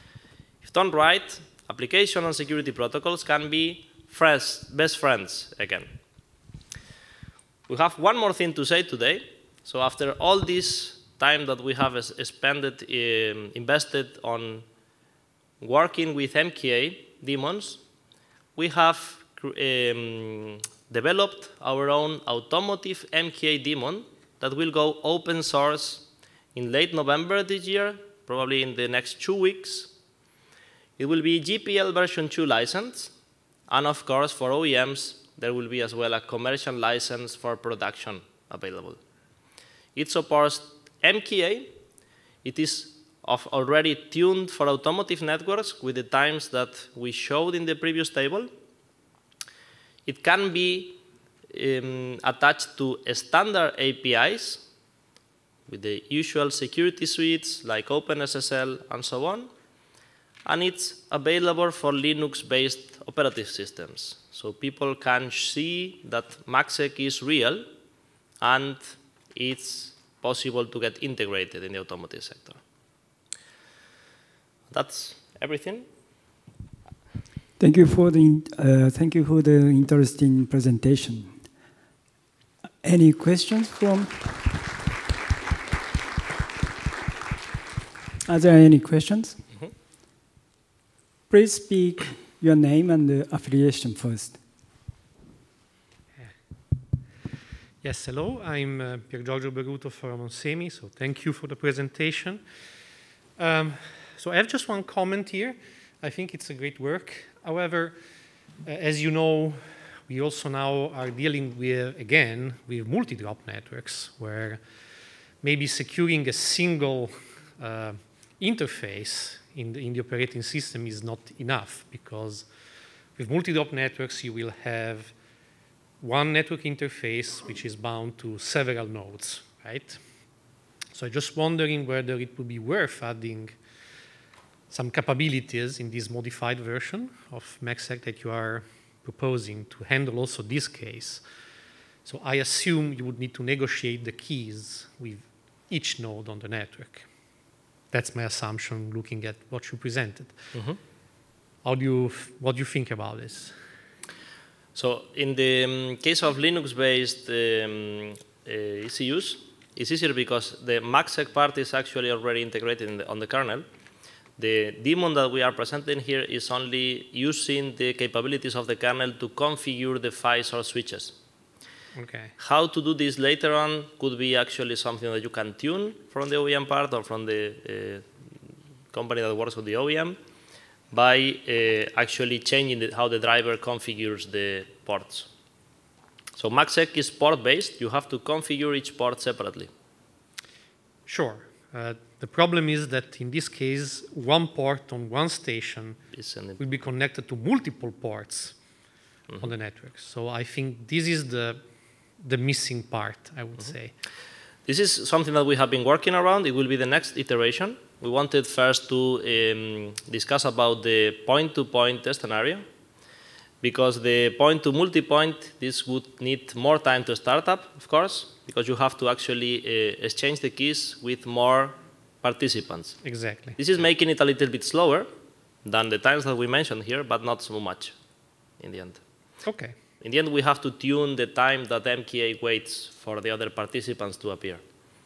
If done right, application and security protocols can be best friends again. We have one more thing to say today. So after all this time that we have um, invested on working with MKA daemons, we have um, developed our own automotive MKA daemon that will go open source in late November this year, probably in the next two weeks. It will be GPL version 2 license, and of course, for OEMs, there will be as well a commercial license for production available. It supports MKA. It is already tuned for automotive networks with the times that we showed in the previous table. It can be um, attached to standard APIs with the usual security suites like OpenSSL and so on and it's available for Linux-based operative systems. So people can see that MACsec is real and it's possible to get integrated in the automotive sector. That's everything. Thank you for the uh, thank you for the interesting presentation. Any questions from? Are there any questions? Please speak your name and the affiliation first. Yes, hello. I'm uh, Piergiorgio Beruto from Onsemi, so thank you for the presentation. Um, so I have just one comment here. I think it's a great work. However, uh, as you know, we also now are dealing with, again, with multi-drop networks, where maybe securing a single uh, interface in the, in the operating system is not enough, because with multi-drop networks, you will have one network interface which is bound to several nodes, right? So I'm just wondering whether it would be worth adding some capabilities in this modified version of MACsec that you are proposing to handle also this case. So I assume you would need to negotiate the keys with each node on the network. That's my assumption looking at what you presented. Mm -hmm. How do you, what do you think about this? So in the um, case of Linux-based um, uh, ECUs, it's easier because the MACsec part is actually already integrated the, on the kernel. The daemon that we are presenting here is only using the capabilities of the kernel to configure the PHYs or switches. Okay. How to do this later on could be actually something that you can tune from the OEM part or from the uh, company that works with the OEM by uh, actually changing the, how the driver configures the ports. So MACsec is port-based. You have to configure each port separately. Sure. Uh, the problem is that in this case, one port on one station will be connected to multiple ports mm -hmm. on the network. So I think this is the, the missing part, I would mm -hmm. say. This is something that we have been working around. It will be the next iteration we wanted first to um, discuss about the point-to-point -point test scenario, because the point-to-multipoint, this would need more time to start up, of course, because you have to actually uh, exchange the keys with more participants. Exactly. This is making it a little bit slower than the times that we mentioned here, but not so much in the end. Okay. In the end, we have to tune the time that MKA waits for the other participants to appear.